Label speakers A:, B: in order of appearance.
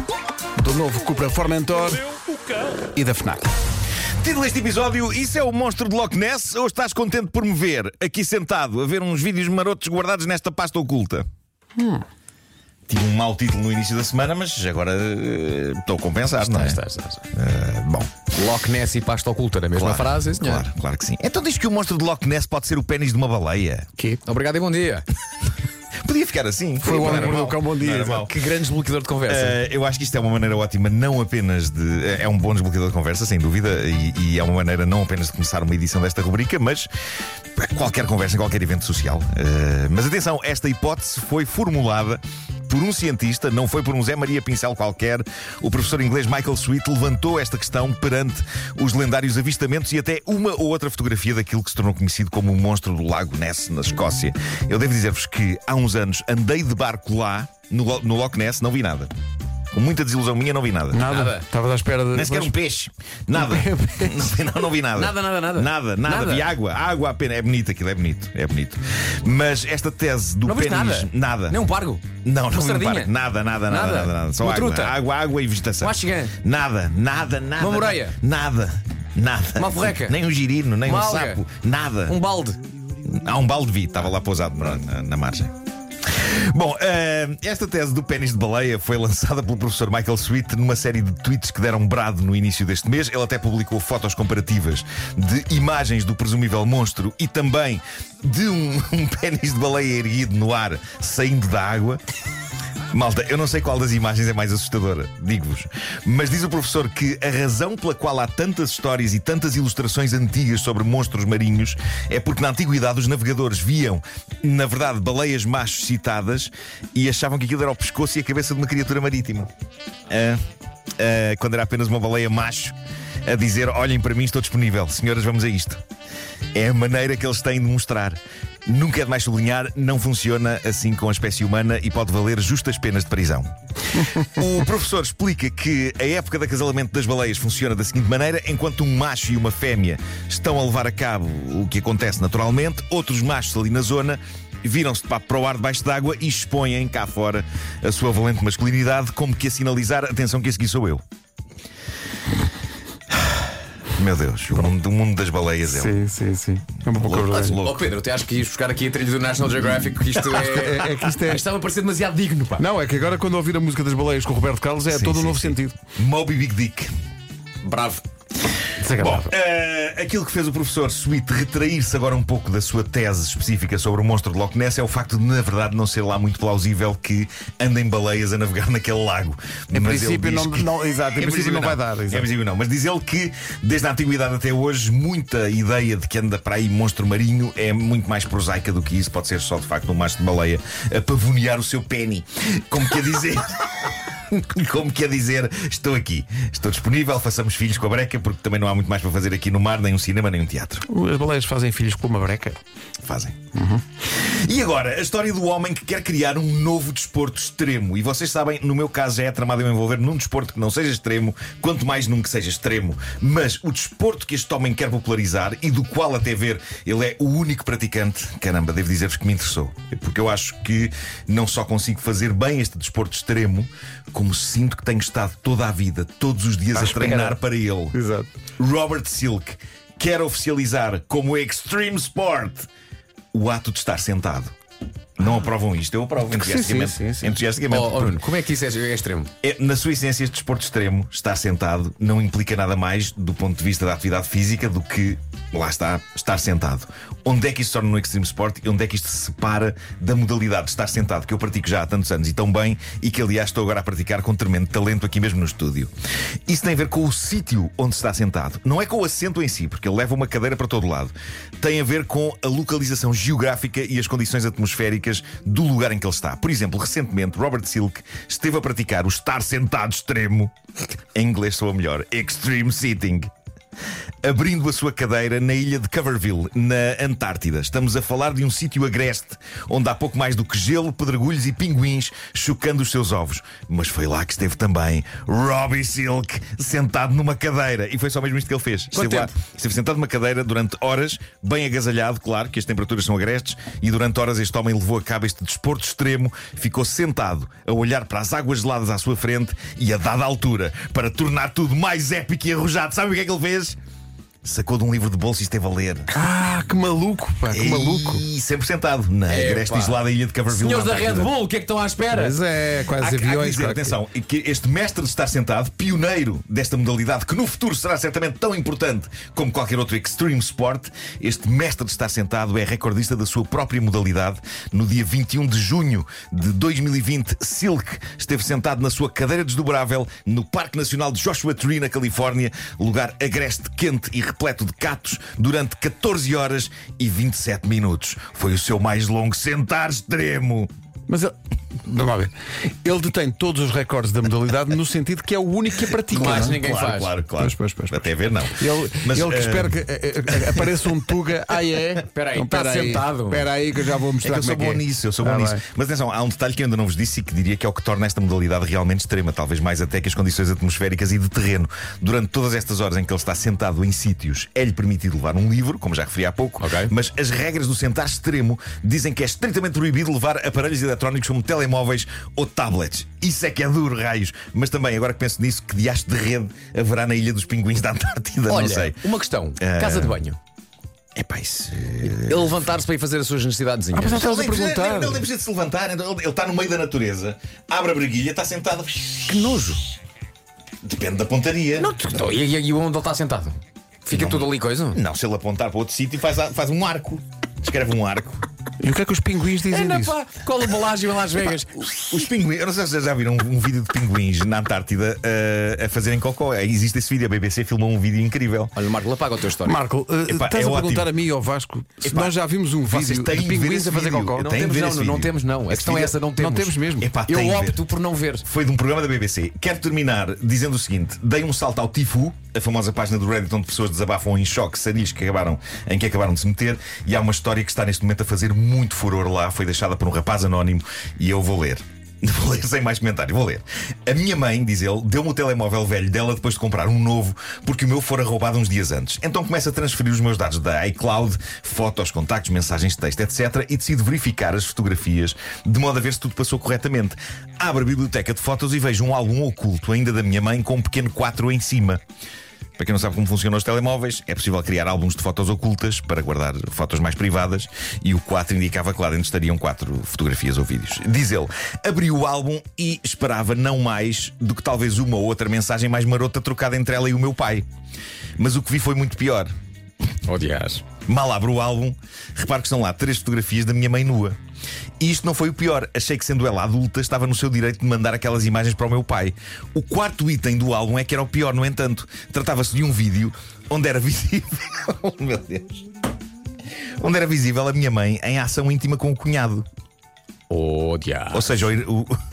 A: do novo Cupra Formentor e da FNAC.
B: Título deste episódio: Isso é o monstro de Loch Ness ou estás contente por me ver aqui sentado a ver uns vídeos marotos guardados nesta pasta oculta?
A: Hum.
B: Tive um mau título no início da semana, mas agora eh, estou a compensar, não é? Eh, bom,
C: Loch Ness e pasta oculta na mesma
B: claro,
C: frase, senhor.
B: claro,
A: É.
B: claro que sim. Então diz que o monstro de Loch Ness pode ser o pênis de uma baleia.
C: Que? Obrigado e bom dia.
B: Podia ficar assim.
A: Foi o
B: Não
A: Homem
B: era
A: que Mordeu
B: mau.
A: o Cão, bom
B: Não
A: dia.
B: era mau.
C: Que grande desbloqueador de conversa.
B: Eh, eu acho que isto é uma maneira ótima, não apenas de. É um bom desbloqueador de conversa, sem dúvida, e, e é uma maneira não apenas de começar uma edição desta rubrica, mas para qualquer conversa em qualquer evento social. Eh, mas atenção, esta hipótese foi formulada. Por um cientista, não foi por um Zé Maria Pincel qualquer, o professor inglês Michael Sweet levantou esta questão perante os lendários avistamentos e até uma ou outra fotografia daquilo que se tornou conhecido como o monstro do Lago Ness, na Escócia. Eu devo dizer-vos que há uns anos andei de barco lá, no, Lo- no Loch Ness, não vi nada. Com muita desilusão minha, não vi nada.
A: Nada. Estavas à espera de.
B: Nem sequer um peixe. Nada. não, vi- não, não vi nada.
C: Nada, nada, nada.
B: Nada, nada.
C: Nada.
B: Vi água. Água apenas. É bonito aquilo, é bonito. É bonito. Mas esta tese do
C: não viste
B: pênis.
C: nada?
B: Nada.
C: Nem um pargo?
B: Não,
C: Uma
B: não vi um
C: sardinha?
B: parque. Nada, nada, nada,
C: Nada?
B: nada, nada. Só
C: Uma
B: água.
C: truta?
B: Água, água e vegetação.
C: Um axigã?
B: Nada, nada, nada.
C: Uma moreia?
B: Nada. Nada.
C: Uma forreca?
B: Nem um girino, nem
C: Uma
B: um
C: alga?
B: sapo. Nada.
C: Um balde?
B: Há um balde de vidro, estava lá pousado na, na- na margem. Bom, eh, esta tese do pênis de baleia foi lançada pelo professor Michael Sweet numa série de tweets que deram brado no início deste mês. Ele até publicou fotos comparativas de imagens do presumível monstro e também de um, um pênis de baleia erguido no ar saindo da água. Malta, eu não sei qual das imagens é mais assustadora, digo-vos. Mas diz o professor que a razão pela qual há tantas histórias e tantas ilustrações antigas sobre monstros marinhos é porque na antiguidade os navegadores viam, na verdade, baleias machos citadas e achavam que aquilo era o pescoço e a cabeça de uma criatura marítima. Ah, ah, quando era apenas uma baleia macho a dizer: Olhem para mim, estou disponível, senhoras, vamos a isto. É a maneira que eles têm de mostrar. Nunca é demais sublinhar, não funciona assim com a espécie humana e pode valer justas penas de prisão. O professor explica que a época de acasalamento das baleias funciona da seguinte maneira: enquanto um macho e uma fêmea estão a levar a cabo o que acontece naturalmente, outros machos ali na zona viram-se de papo para o ar debaixo d'água e expõem cá fora a sua valente masculinidade, como que a sinalizar: atenção, que esse aqui sou eu. Meu Deus, o mundo, o mundo das baleias é um
A: Sim, sim, sim. É uma pouca
B: Louco,
A: verdade.
B: louco.
C: Oh Pedro, até acho que ias buscar aqui a trilha do National Geographic, que isto é.
A: É que isto é.
C: Estava a parecer demasiado digno, pá.
A: Não, é que agora quando ouvir a música das baleias com o Roberto Carlos é
B: Sim,
A: todo um
B: sim,
A: novo
B: sim.
A: sentido.
B: Moby Big Dick.
C: Bravo.
B: Bom, eh, aquilo que fez o professor Sweet retrair-se agora um pouco da sua tese específica sobre o monstro de Loch Ness é o facto de, na verdade, não ser lá muito plausível que andem baleias a navegar naquele lago.
A: Em
B: Mas ele
A: princípio
B: diz
A: não,
B: que-
A: não- Exato, em princípio não vai dar.
B: É
A: exato.
B: possível não. Mas diz ele que, desde a antiguidade até hoje, muita ideia de que anda para aí monstro marinho é muito mais prosaica do que isso. Pode ser só, de facto, um macho de baleia a pavonear o seu penny. Como quer dizer. Como quer dizer, estou aqui, estou disponível, façamos filhos com a breca, porque também não há muito mais para fazer aqui no mar, nem um cinema, nem um teatro.
A: As baleias fazem filhos com uma breca.
B: Fazem. E agora, a história do homem que quer criar um novo desporto extremo. E vocês sabem, no meu caso já é tramado eu me envolver num desporto que não seja extremo, quanto mais num que seja extremo. Mas o desporto que este homem quer popularizar e do qual até ver ele é o único praticante, caramba, devo dizer-vos que me interessou. Porque eu acho que não só consigo fazer bem este desporto extremo, como sinto que tenho estado toda a vida, todos os dias, a
A: espera.
B: treinar para ele.
A: Exato.
B: Robert Silk quer oficializar como extreme sport o ato de estar sentado. Não aprovam isto, eu aprovo entusiasticamente.
A: sim, sim.
B: Entusiasticamente.
C: Oh, oh, Bruno, como é que isso é, é extremo?
B: É, na sua essência, este desporto extremo, estar sentado, não implica nada mais do ponto de vista da atividade física do que, lá está, estar sentado. Onde é que isto se torna um extreme sport e onde é que isto se separa da modalidade de estar sentado que eu pratico já há tantos anos e tão bem e que, aliás, estou agora a praticar com tremendo talento aqui mesmo no estúdio? Isso tem a ver com o sítio onde se está sentado. Não é com o assento em si, porque ele leva uma cadeira para todo lado. Tem a ver com a localização geográfica e as condições atmosféricas do lugar em que ele está. Por exemplo, recentemente, Robert Silk esteve a praticar o estar sentado extremo. Em inglês sou a melhor. Extreme sitting. abrindo a sua cadeira na ilha de Coverville, na Antártida. Estamos a falar de um sítio agreste, onde há pouco mais do que gelo, pedregulhos e pinguins chocando os seus ovos. Mas foi lá que esteve também Robbie Silk, sentado numa cadeira. E foi só mesmo isto que ele fez. Esteve, lá,
C: tempo?
B: esteve sentado numa cadeira durante horas, bem agasalhado, claro, que as temperaturas são agrestes, e durante horas este homem levou a cabo este desporto extremo, ficou sentado a olhar para as águas geladas à sua frente e a dada altura, para tornar tudo mais épico e arrojado. Sabe o que é que ele fez? Sacou de um livro de bolso e esteve a ler.
A: Ah, que maluco, pá, que maluco. É,
B: E sempre sentado na
C: Epá.
B: agreste e isolada ilha de Coverville.
C: Senhores
B: na
C: da Red
B: Antártida.
C: Bull, o que é que estão à espera?
A: Mas é,
B: Há,
A: quase
B: há que
A: aviões.
B: dizer,
A: claro que-
B: atenção, que este mestre de estar sentado, pioneiro desta modalidade, que no futuro será certamente tão importante como qualquer outro extreme sport, este mestre de estar sentado é recordista da sua própria modalidade. No dia 21 de junho de 2020, Silk esteve sentado na sua cadeira desdobrável no Parque Nacional de Joshua Tree, na Califórnia, lugar agreste, quente e repleto de catos, durante 14 horas e 27 minutos. Foi o seu mais longo sentar extremo.
A: Mas ele. Vamos lá ver. Ele detém todos os recordes da modalidade no sentido que é o único que a pratica.
C: Mas
A: não é?
C: ninguém
B: claro,
C: faz.
B: Claro, claro.
A: Pois, pois, pois, pois.
B: Até ver, não.
A: Ele, ele que
B: eh,
A: espera que eh, eh, apareça um Tuga. Ah, é?
C: Espera aí,
A: Então,
C: está sentado.
A: Espera aí, que eu já vou
B: É que
A: mostrar
B: eu sou
A: como
B: bom
A: é que é.
B: nisso, eu sou bom
A: Ah,
B: nisso.
A: bem.
B: Mas atenção, há um detalhe que eu ainda não vos disse e que diria que é o que torna esta modalidade realmente extrema, talvez mais até que as condições atmosféricas e de terreno. Durante todas estas horas em que ele está sentado em sítios, é-lhe permitido levar um livro, como já referi há pouco,
C: Ok.
B: mas as regras do sentar extremo dizem que é estritamente proibido levar aparelhos eletrónicos como telemóveis ou tablets. Isso é que é duro, raios. Mas também, agora que penso nisso, que diacho de rede haverá na Ilha dos Pinguins da Antártida?
C: Olha,
B: não sei.
C: uma questão.
B: Eh,
C: Casa de banho.
B: É pá, isso.
C: Ele levantar-se para ir fazer as suas necessidadezinhas.
A: mas estavas a
B: Ele nem precisa-
A: perguntar.
B: Ele nem precisa de se levantar, então ele ele está no meio da natureza, abre a breguilha, está sentado.
C: que nojo.
B: Depende da pontaria.
C: Não, tu- tu- Então, e, e- e onde ele está sentado? Fica tudo ali coisa?
B: Não, se ele apontar para outro sítio, faz, a- faz um arco. Escreve um arco.
A: E o que é que os pinguins dizem
C: Anda
A: disso?
C: pá, cola bolagem em Las Vegas.
B: Os pinguins, eu não sei se vocês já viram um, um vídeo de pinguins na Antártida eh, a fazerem cocó. Eh, Existe esse vídio, a BBC filmou um vídeo incrível.
C: Olha, Marco, lá paga o teu histórico.
A: Marco, eh,
B: Epá,
A: estás
B: é
A: a
B: ótimo.
A: perguntar a mim e ao Vasco se
B: Epá,
A: nós já vimos um
B: vocês
A: vídeo
B: têm
A: de
B: que ver
A: pinguins
B: esse
A: a fazer
B: vídeo.
A: cocó.
B: Eu
C: Não
B: Tem
C: temos,
B: de ver
C: não,
B: esse
C: não, não
B: vídeo.
C: temos, não. A
B: Esse
C: questão é
B: vídeo-
C: essa, não temos.
A: Não temos mesmo.
B: Epá, tem
C: Eu
B: de ver.
C: opto por não ver.
B: foi de um programa da BBC. Quero terminar dizendo o seguinte: dei um salto ao Tifu, a famosa página do Reddit onde pessoas desabafam em choque sarilhos que acabaram, em que acabaram de se meter. E há uma história que está neste momento a fazer muito furor lá. Foi deixada por um rapaz anónimo e eu vou ler. Vou ler sem mais comentário, vou ler. A minha mãe, diz ele, um deu-me o telemóvel velho dela depois de comprar um novo, porque o meu fora roubado uns dias antes. Então começo a transferir os meus dados da iCloud, fotos, contactos, mensagens de texto, etc. E decido verificar as fotografias de modo a ver se tudo passou corretamente. Abro a biblioteca de fotos e vejo um álbum oculto ainda da minha mãe com um pequeno 4 em cima. Para quem não sabe como funcionam os telemóveis, é possível criar álbuns de fotos ocultas para guardar fotos mais privadas e o 4 indicava que lá dentro estariam quatro fotografias ou vídeos. Diz ele, abri o álbum e esperava não mais do que talvez uma ou outra mensagem mais marota trocada entre ela e o meu pai. Mas o que vi foi muito pior.
C: Odias.
B: Mal abro o álbum, reparo que estão lá três fotografias da minha mãe nua. E isto não foi o pior. Achei que, sendo ela adulta, estava no seu direito de mandar aquelas imagens para o meu pai. O quarto item do álbum é que era o pior, no entanto. Tratava-se de um vídeo onde era visível. oh, meu Deus! Onde era visível a minha mãe em ação íntima com o cunhado.
C: Odias.
B: Ou seja, o, ir- o-